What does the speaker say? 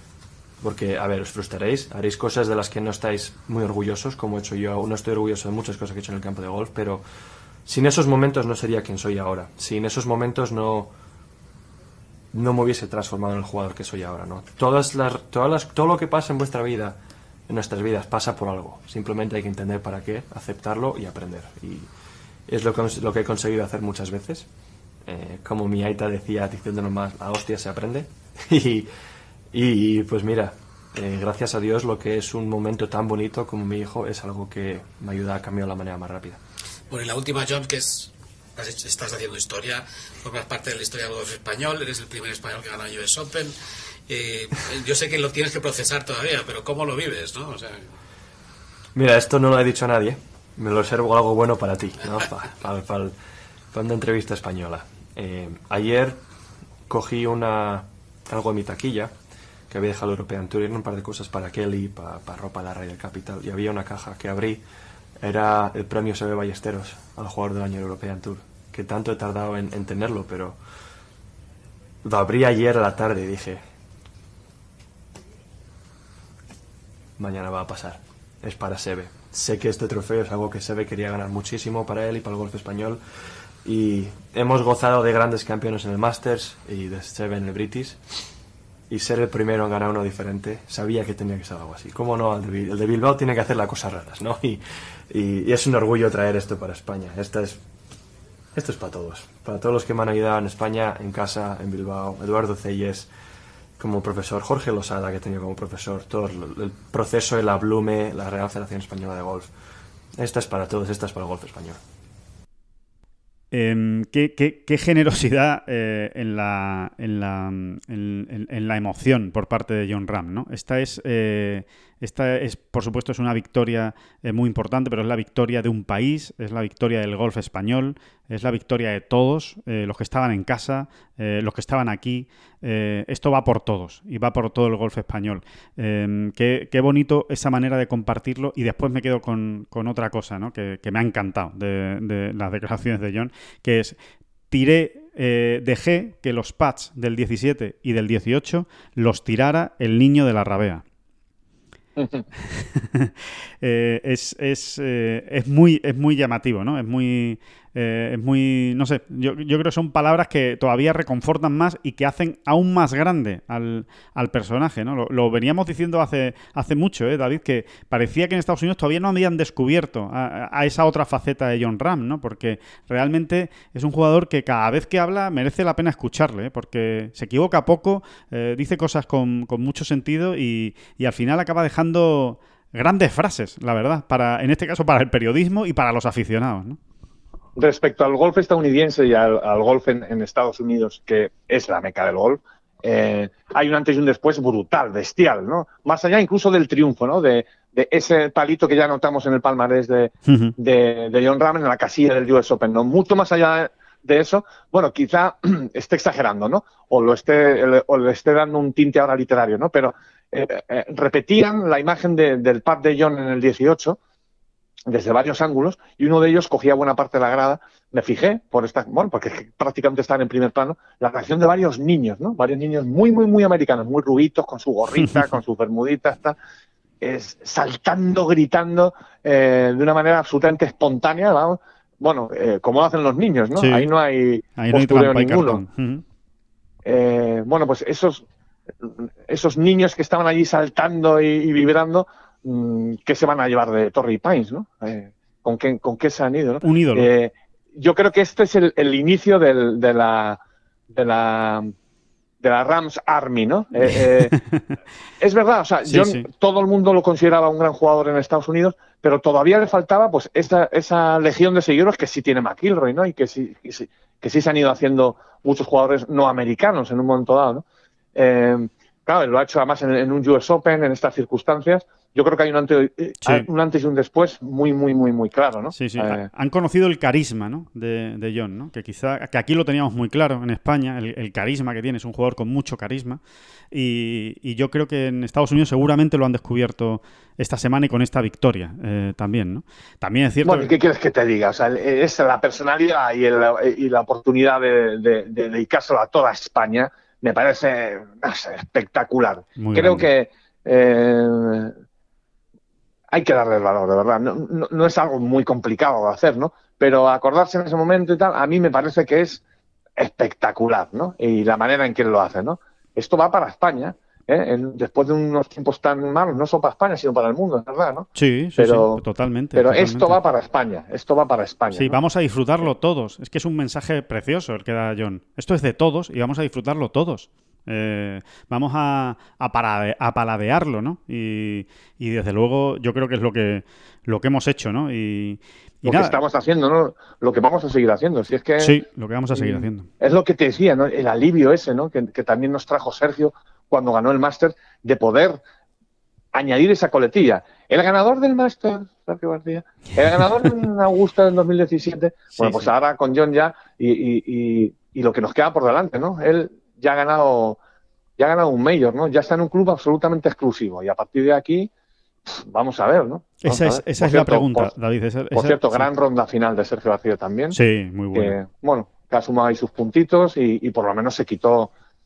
porque, a ver, os frustraréis, haréis cosas de las que no estáis muy orgullosos, como he hecho yo. No estoy orgulloso de muchas cosas que he hecho en el campo de golf, pero sin esos momentos no sería quien soy ahora. Sin esos momentos no, no me hubiese transformado en el jugador que soy ahora, ¿no? Todas las, todas las, todo lo que pasa en vuestra vida, en nuestras vidas, pasa por algo. Simplemente hay que entender para qué, aceptarlo y aprender. Y es lo que, lo que he conseguido hacer muchas veces. Eh, como mi aita decía, diciéndonos más, la hostia se aprende. y, y, pues mira, eh, gracias a Dios lo que es un momento tan bonito como mi hijo es algo que me ayuda a cambiar de la manera más rápida. Bueno, y la última, John, que es estás haciendo historia, formas parte de la historia del golf español, eres el primer español que gana el US Open. Eh, yo sé que lo tienes que procesar todavía, pero ¿cómo lo vives? ¿no? O sea, Mira, esto no lo he dicho a nadie. Me lo reservo algo bueno para ti, ¿no? Para una entrevista española. Eh, ayer cogí una algo en mi taquilla que había dejado el European Tour, eran un par de cosas para Kelly, para, ropa de la Raya Capital, y había una caja que abrí, era el premio Sebe Ballesteros al jugador del año European Tour, que tanto he tardado en, en tenerlo, pero lo abrí ayer a la tarde y dije, mañana va a pasar, es para Sebe. Sé que este trofeo es algo que Sebe quería ganar muchísimo para él y para el golf español y hemos gozado de grandes campeones en el Masters y de Sebe en el British y ser el primero en ganar uno diferente, sabía que tenía que ser algo así. ¿Cómo no? El de, Bilbao tiene que hacer las cosas raras, ¿no? Y es un orgullo traer esto para España. Esta es, esto es para todos. Para todos los que me han ayudado en España, en casa, en Bilbao. Eduardo Celles como profesor, Jorge Losada, que he tenido como profesor, todo el, el proceso de la Blume, la Real Federación Española de Golf. Esta es para todos, esta es para el golf español. Em, qué, generosidad eh, en, la, en, la, en la emoción por parte de John Ram, ¿no? Esta es, eh, esta es, por supuesto, es una victoria eh, muy importante, pero es la victoria de un país, es la victoria del golf español, es la victoria de todos, eh, los que estaban en casa, eh, los que estaban aquí. esto va por todos y va por todo el golf español. Em, qué, bonito esa manera de compartirlo y después me quedo con, otra cosa, ¿no? Que, que me ha encantado de, de las declaraciones de John, que es tiré, eh, dejé que los pads del 17 y del 18 los tirara el niño de la rabea. Eh, es, es, eh, es, muy, es muy llamativo, ¿no? Es muy, eh, es muy, no sé, yo, yo creo que son palabras que todavía reconfortan más y que hacen aún más grande al, personaje, ¿no? Lo, veníamos diciendo hace, mucho, ¿eh, David? Que parecía que en Estados Unidos todavía no habían descubierto a, esa otra faceta de John Ram, ¿no? Porque realmente es un jugador que cada vez que habla merece la pena escucharle, ¿eh? porque se equivoca poco, eh, dice cosas con, con mucho sentido y, y al final acaba dejando grandes frases, la verdad, para, en este caso para el periodismo y para los aficionados, ¿no? Respecto al golf estadounidense y al, al golf en, en Estados Unidos, que es la meca del golf, eh, hay un antes y un después brutal, bestial, ¿no? Más allá incluso del triunfo, ¿no? De, de ese palito que ya notamos en el palmarés de, de, de John Ram en la casilla del US Open, ¿no? Mucho más allá de eso, bueno, quizá esté exagerando, ¿no? O lo esté, o le esté dando un tinte ahora literario, ¿no? Pero eh, eh, repetían la imagen de- del pad de John en el 18 desde varios ángulos y uno de ellos cogía buena parte de la grada. Me fijé por esta, bueno, porque prácticamente estaban en primer plano, la reacción de varios niños, ¿no? Varios niños muy, muy, muy americanos, muy rubitos, con su gorrita, con sus bermuditas, tal, es, saltando, gritando eh, de una manera absolutamente espontánea, vamos. Bueno, eh, como lo hacen los niños, ¿no? Sí. Ahí no hay Ahí no hay ninguno. Eh, bueno, pues esos, esos niños que estaban allí saltando y, y vibrando, ¿qué se van a llevar de Torrey Pines, no? Eh, ¿con, qué, ¿Con qué se han ido, no? Un ídolo. Eh, yo creo que este es el, el inicio del- de la de la de la Rams Army, ¿no? Eh, es verdad, o sea, Sí, yo- sí. todo el mundo lo consideraba un gran jugador en Estados Unidos, pero todavía le faltaba pues esa, esa legión de seguidores que sí tiene McIlroy, ¿no? Y que sí, que sí, que sí se han ido haciendo muchos jugadores no americanos en un momento dado, ¿no? Claro, lo ha hecho además en, en un US Open, en estas circunstancias. Yo creo que hay un antes, eh, Sí. un antes y un después muy, muy, muy, muy claro, ¿no? Sí, sí. Eh, Han conocido el carisma ¿no? de, de John, ¿no? que quizá que aquí lo teníamos muy claro en España, el, el carisma que tiene, es un jugador con mucho carisma. Y, y yo creo que en Estados Unidos seguramente lo han descubierto esta semana y con esta victoria eh, también. ¿no? También es cierto. Bueno, ¿y ¿qué quieres que te diga? O sea, es la personalidad y, el- y la oportunidad de, de- de dedicárselo a toda España me parece no sé, espectacular. Muy Creo grande. que eh, hay que darle el valor, de verdad. No, no- no es algo muy complicado de hacer, ¿no? Pero acordarse en ese momento y tal, a mí me parece que es espectacular, ¿no? Y la manera en que lo hace, ¿no? Esto va para España, ¿eh? En- después de unos tiempos tan malos, no solo para España, sino para el mundo, es verdad, ¿no? Sí, sí, pero- sí, totalmente. Pero totalmente. esto va para España, esto va para España. Sí, ¿no? vamos a disfrutarlo todos. Es que es un mensaje precioso el que da John. Esto es de todos y vamos a disfrutarlo todos. Eh, vamos a, a, parade- a paladearlo, ¿no? Y, y desde luego yo creo que es lo que, lo que hemos hecho, ¿no? Y, y lo que estamos haciendo, ¿no? Lo que vamos a seguir haciendo. Si es que sí, lo que vamos a seguir haciendo. es lo que te decía, ¿no? El alivio ese, ¿no? Que, que también nos trajo Sergio cuando ganó el máster, de poder añadir esa coletilla. El ganador del máster, Sergio García, el ganador en Augusta del 2017, Sí, bueno, pues sí. ahora con John ya y, y- y- y lo que nos queda por delante, ¿no? Él ya ha ganado, ya ha ganado un mayor, ¿no? Ya está en un club absolutamente exclusivo y a partir de aquí, vamos a ver, ¿no? esa es, esa es la pregunta, David. por cierto, gran ronda final de Sergio García también. Sí, muy bueno. bueno, que ha sumado ahí sus puntitos y, por lo menos se quitó,